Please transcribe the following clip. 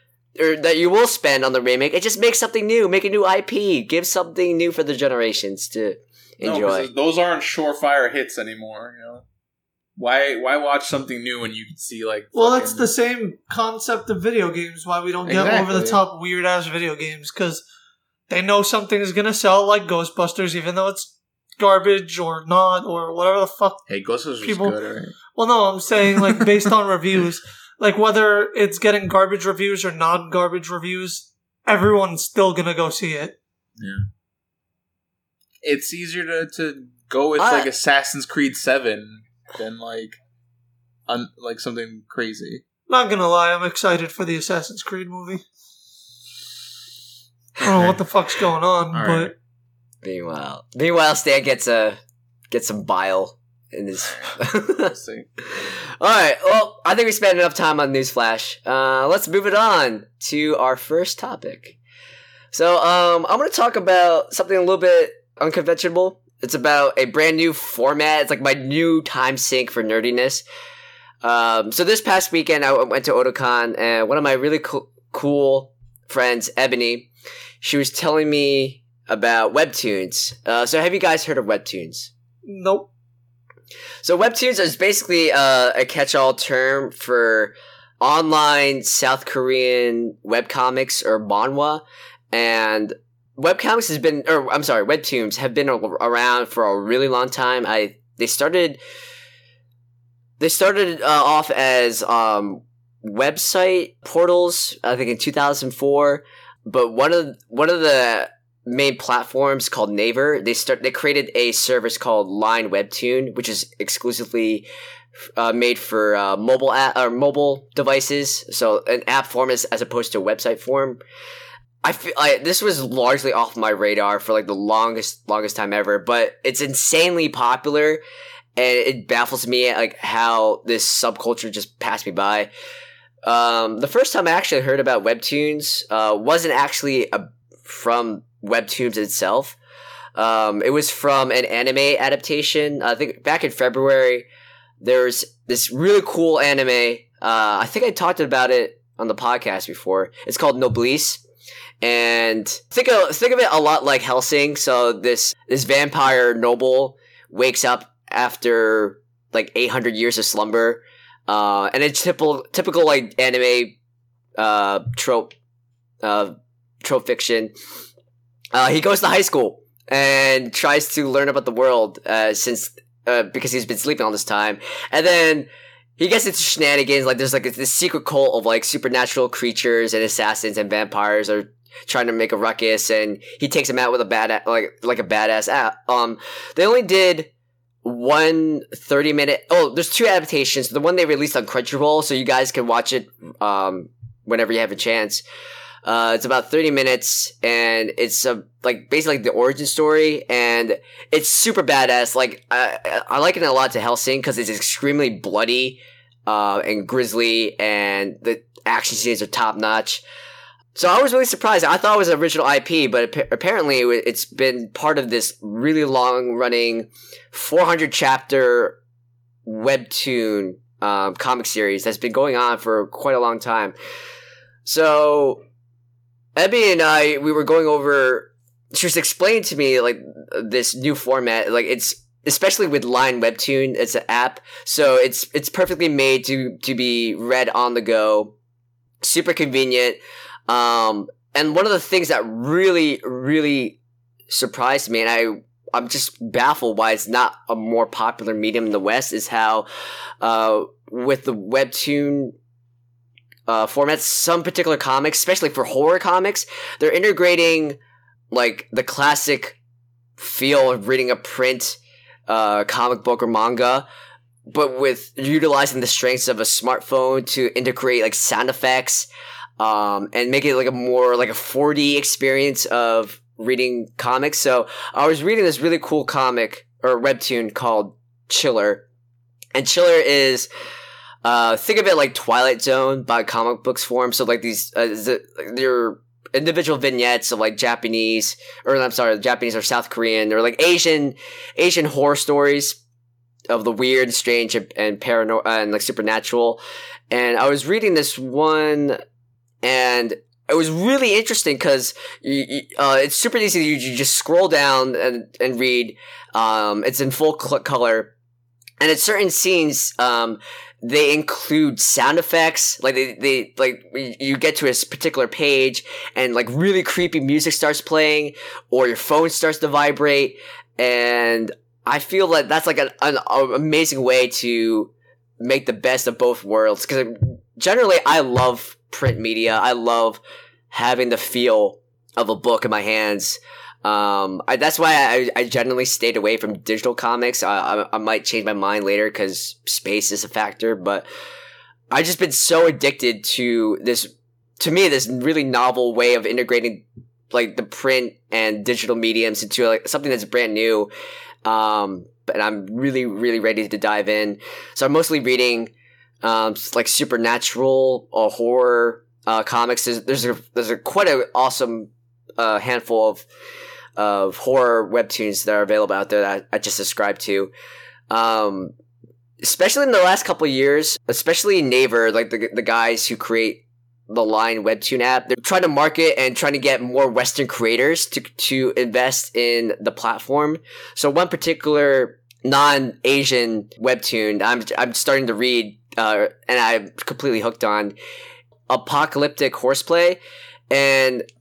or that you will spend on the remake It just makes something new, make a new IP, give something new for the generations to No, those aren't surefire hits anymore. You know, why why watch something new when you can see like? Well, that's the same concept of video games. Why we don't get over the top weird ass video games because they know something is gonna sell, like Ghostbusters, even though it's garbage or not or whatever the fuck. Hey, Ghostbusters was people- good, right? Well, no, I'm saying like based on reviews, like whether it's getting garbage reviews or non garbage reviews, everyone's still gonna go see it. Yeah. It's easier to, to go with I- like Assassin's Creed Seven than like un, like something crazy. Not gonna lie, I'm excited for the Assassin's Creed movie. I don't know what the fuck's going on, All but right. Meanwhile, meanwhile, Stan gets a gets some bile in his. Let's see. All right. Well, I think we spent enough time on Newsflash. Uh, let's move it on to our first topic. So, um, I'm going to talk about something a little bit unconventional. It's about a brand new format. It's like my new time sink for nerdiness. Um, so this past weekend, I went to Otakon, and one of my really co- cool friends, Ebony, she was telling me about webtoons. Uh, so have you guys heard of webtoons? nope. So webtoons is basically uh, a catch-all term for online South Korean webcomics or manhwa, and webcomics has been, or I'm sorry, webtoons have been around for a really long time. I they started they started uh, off as um, website portals, I think in 2004. But one of one of the main platforms called Naver, they start they created a service called Line Webtoon, which is exclusively uh, made for uh, mobile app, or mobile devices, so an app form as, as opposed to a website form. I feel this was largely off my radar for like the longest longest time ever, but it's insanely popular, and it baffles me like how this subculture just passed me by. Um, the first time I actually heard about webtoons uh, wasn't actually a, from webtoons itself. Um, it was from an anime adaptation. I think back in February, there's this really cool anime. Uh, I think I talked about it on the podcast before. It's called Noblesse, and think of think of it a lot like Hellsing. So this this vampire noble wakes up after like 800 years of slumber, uh, and it's typical typical like anime uh, trope uh, trope fiction. Uh, he goes to high school and tries to learn about the world uh, since uh, because he's been sleeping all this time, and then he gets into shenanigans. Like there's like this secret cult of like supernatural creatures and assassins and vampires are trying to make a ruckus, and he takes them out with a bad like like a badass app. Um, they only did one 30 minute oh there's two adaptations the one they released on crunchyroll so you guys can watch it um whenever you have a chance uh it's about 30 minutes and it's a like basically the origin story and it's super badass like i i liken it a lot to Hellsing because it's extremely bloody uh and grisly and the action scenes are top notch so I was really surprised. I thought it was an original IP, but apparently it's been part of this really long running 400 chapter webtoon um, comic series that's been going on for quite a long time. So Ebby and I, we were going over. She was explaining to me like this new format. Like it's especially with Line Webtoon, it's an app, so it's it's perfectly made to to be read on the go. Super convenient. Um, and one of the things that really, really surprised me, and I, I'm just baffled why it's not a more popular medium in the West, is how, uh, with the webtoon uh, formats, some particular comics, especially for horror comics, they're integrating like the classic feel of reading a print uh, comic book or manga, but with utilizing the strengths of a smartphone to integrate like sound effects um, and make it like a more like a 4D experience of reading comics. So I was reading this really cool comic or webtoon called Chiller, and Chiller is uh, think of it like Twilight Zone by comic books form. So like these, uh, they're individual vignettes of like Japanese, or I'm sorry, Japanese or South Korean or like Asian, Asian horror stories of the weird, strange, and, and paranormal and like supernatural. And I was reading this one, and it was really interesting because uh, it's super easy. You, you just scroll down and, and read. Um, it's in full color, and at certain scenes, um, they include sound effects. Like they, they like you get to a particular page, and like really creepy music starts playing, or your phone starts to vibrate, and I feel like that's like an, an, amazing way to make the best of both worlds. Because generally, I love print media. I love having the feel of a book in my hands. Um, I, that's why I, I generally stayed away from digital comics. I, I, I might change my mind later because space is a factor, but I've just been so addicted to this, to me, this really novel way of integrating like the print and digital mediums into like something that's brand new. Um, and I'm really, really ready to dive in. So I'm mostly reading um, like supernatural or horror uh, comics. There's, there's a there's a quite an awesome uh, handful of of horror webtoons that are available out there that I, just subscribe to. Um, especially in the last couple years, especially Naver, like the the guys who create the Line Webtoon app, they're trying to market and trying to get more Western creators to to invest in the platform. So one particular non-Asian webtoon I'm I'm starting to read uh, and I'm completely hooked on apocalyptic horseplay and